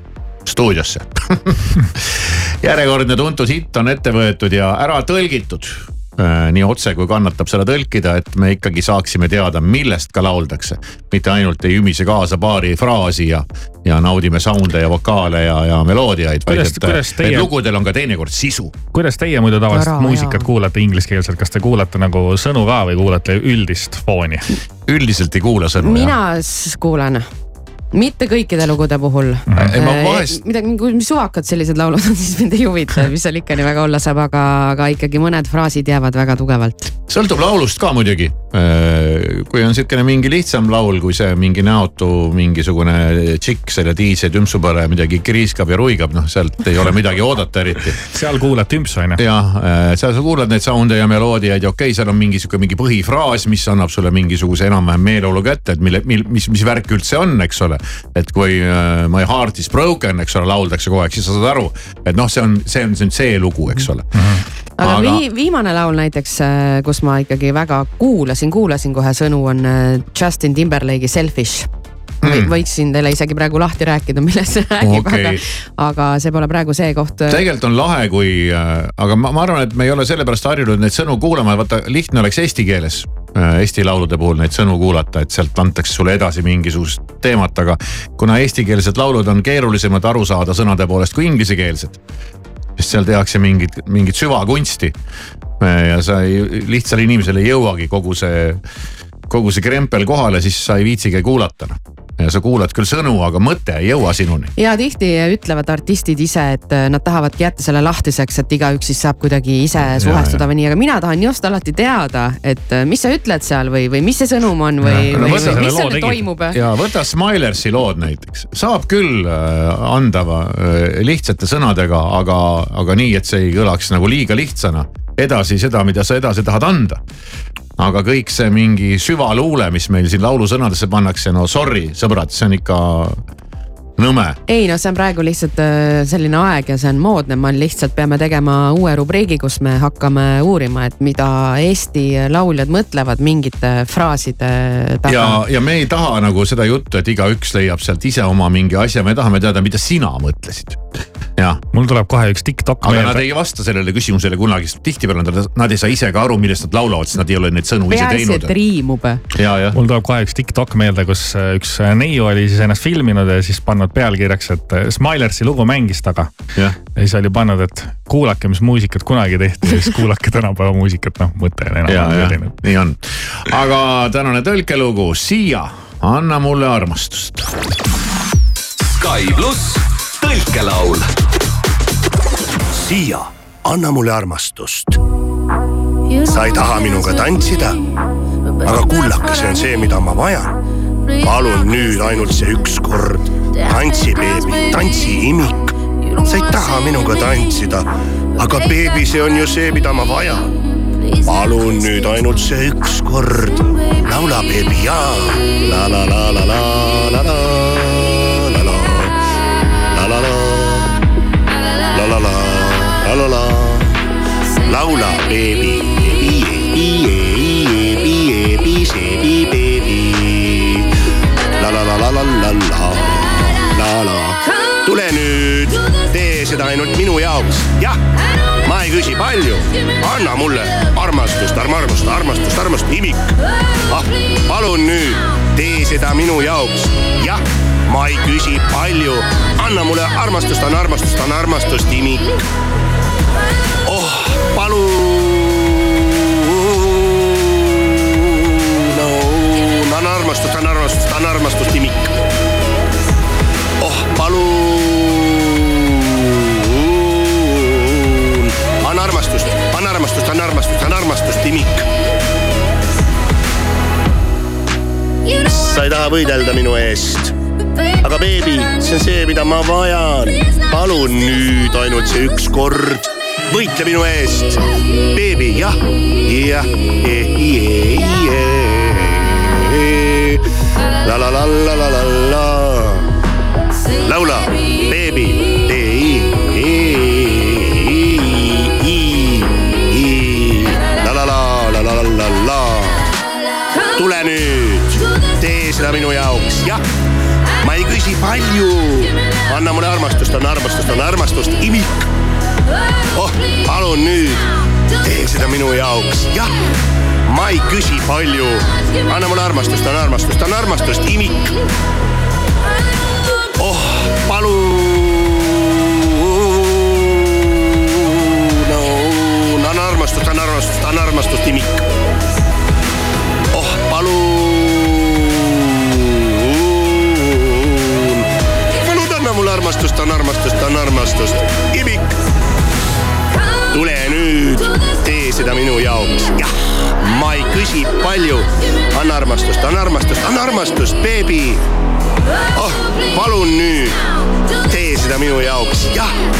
stuudiosse. Järjekordne tuntud hitt on ette võetud ja ära tõlgitud. äh, nii otse kui kannatab seda tõlkida, et me ikkagi saaksime teada, millest ka lauldakse. mitte ainult ei ümise kaasa paari fraasi ja, ja naudime sound'e ja vokaale ja, ja meloodiaid, vaid Kuidas- et, kuidas et teie- lugudel on ka teinekord sisu. kuidas teie muidu tavaliselt Tara, muusikat jaa. kuulate ingliskeelselt, kas te kuulate nagu sõnu ka või kuulate üldist fooni? üldiselt ei kuula sõnu. mina s- kuulan mitte kõikide lugude puhul. Ei, ma vahest- midagi, mis suvakad sellised laulud on, siis mind ei huvita, mis seal ikka nii väga olla saab, aga, aga ikkagi mõned fraasid jäävad väga tugevalt. sõltub laulust ka muidugi, kui on sihukene mingi lihtsam laul, kui see mingi näotu mingisugune tšikk selle diise tümpsupõle midagi kriiskab ja ruigab, noh sealt ei ole midagi oodata eriti. seal kuulad tümpsu on ju. jah, seal sa kuulad neid sound'e ja meloodiaid ja okei okay,, seal on mingi sihuke mingi põhifraas, mis annab sulle mingisuguse enam-vähem meeleolu kätte, et mille, mil, mis, mis värk üldse on, eks ole. Et kui uh, My heart is broken, eks ole, lauldakse kogu aeg, siis sa saad aru, et noh, see on, see on, see on see lugu, eks ole mm. -hmm aga, aga... Vi, viimane laul näiteks, kus ma ikkagi väga kuulasin, kuulasin kohe sõnu, on Justin Timberlake'i Selfish mm. võiksin teile isegi praegu lahti rääkida, millest see räägib okay., aga, aga see pole praegu see koht. tegelikult on lahe, kui äh,, aga ma, ma arvan, et me ei ole sellepärast harjunud neid sõnu kuulama, vaata lihtne oleks eesti keeles äh,. Eesti laulude puhul neid sõnu kuulata, et sealt antakse sulle edasi mingisugust teemat, aga kuna eestikeelsed laulud on keerulisemad aru saada sõnade poolest kui inglisekeelsed sest seal tehakse mingit, mingit süvakunsti. ja sa ei, lihtsal inimesel ei jõuagi kogu see, kogu see krempel kohale, siis sa ei viitsigi kuulata noh. Ja sa kuulad küll sõnu, aga mõte ei jõua sinuni. ja tihti ütlevad artistid ise, et äh, nad tahavadki jätta selle lahtiseks, et igaüks siis saab kuidagi ise suhestuda või nii, aga mina tahan just alati teada, et äh, mis sa ütled seal või, või mis see sõnum on või, või, või mis seal toimub. ja võta Smilersi lood näiteks, saab küll äh, anda lihtsate sõnadega, aga, aga nii, et see ei kõlaks nagu liiga lihtsana. Edasi seda, mida sa edasi tahad anda aga kõik see mingi süvaluule, mis meil siin laulusõnadesse pannakse, no sorry, sõbrad, see on ikka nõme. ei no see on praegu lihtsalt äh, selline aeg ja see on moodne, me lihtsalt peame tegema uue rubriigi, kus me hakkame uurima, et mida Eesti lauljad mõtlevad mingite fraaside taga. ja, ja me ei taha nagu seda juttu, et igaüks leiab sealt ise oma mingi asja, me tahame teada, mida sina mõtlesid mul tuleb kohe üks TikTok meelde. aga nad ei vasta sellele küsimusele kunagi, sest tihtipeale nad, nad ei saa ise ka aru, millest nad laulavad, sest nad ei ole neid sõnu ise teinud. peaasi, et riimub. mul tuleb kohe üks TikTok meelde, kus äh, üks äh, neiu oli siis ennast filminud ja siis pannud pealkirjaks, et äh, Smilersi lugu mängis taga. ja siis oli pannud, et kuulake, mis muusikat kunagi tehti ja siis kuulake tänapäeva muusikat, noh mõte on enam-vähem selline. nii on, aga tänane tõlkelugu, Siia, anna mulle armastust. Sky pluss tõlkelaul. Siia, anna mulle armastust. sa ei taha minuga tantsida? aga kullake, see on see, mida ma vajan. palun nüüd ainult see üks kord. tantsi, beebi, tantsi, imik. sa ei taha minuga tantsida, aga beebi, see on ju see, mida ma vajan. palun nüüd ainult see üks kord. laula, beebi, jaa. la la la la la la la. La la la la la la. laula, beebi, la la la la la la la, la la. tule nüüd, tee seda ainult minu jaoks, jah ma ei küsi palju, anna mulle armastust, armastust, armastust, armastust, imik. ah, palun nüüd, tee seda minu jaoks, jah ma ei küsi palju, anna mulle armastust, on armastust, on armastust, imik oh, palun no,. anna armastust, anna armastust, anna armastust, imik. oh, palun. anna armastust, anna armastust, anna armastust, anna armastust, imik. sa ei taha võidelda minu eest aga beebi, see on see, mida ma vajan. palun nüüd ainult see üks kord. Võitle minu eest, beebi, jah, jah, la la la la la la la. laula, beebi, la la la la la la la. tule nüüd, tee seda minu jaoks, jah ma ei küsi palju. anna mulle armastust, on armastust, on armastust, imik oh, palun nüüd, tee seda minu jaoks, jah. ma ei küsi palju, anna mulle armastust, on armastust, on armastust, imik. oh, palun no,. anna armastust, anna armastust, anna armastust, imik. oh, palun. Armastust, on armastust, on armastust, imik tule nüüd, tee seda minu jaoks, jah, ma ei küsi palju. anna armastust, anna armastust, anna armastust, beebi. oh, palun nüüd, tee seda minu jaoks, jah,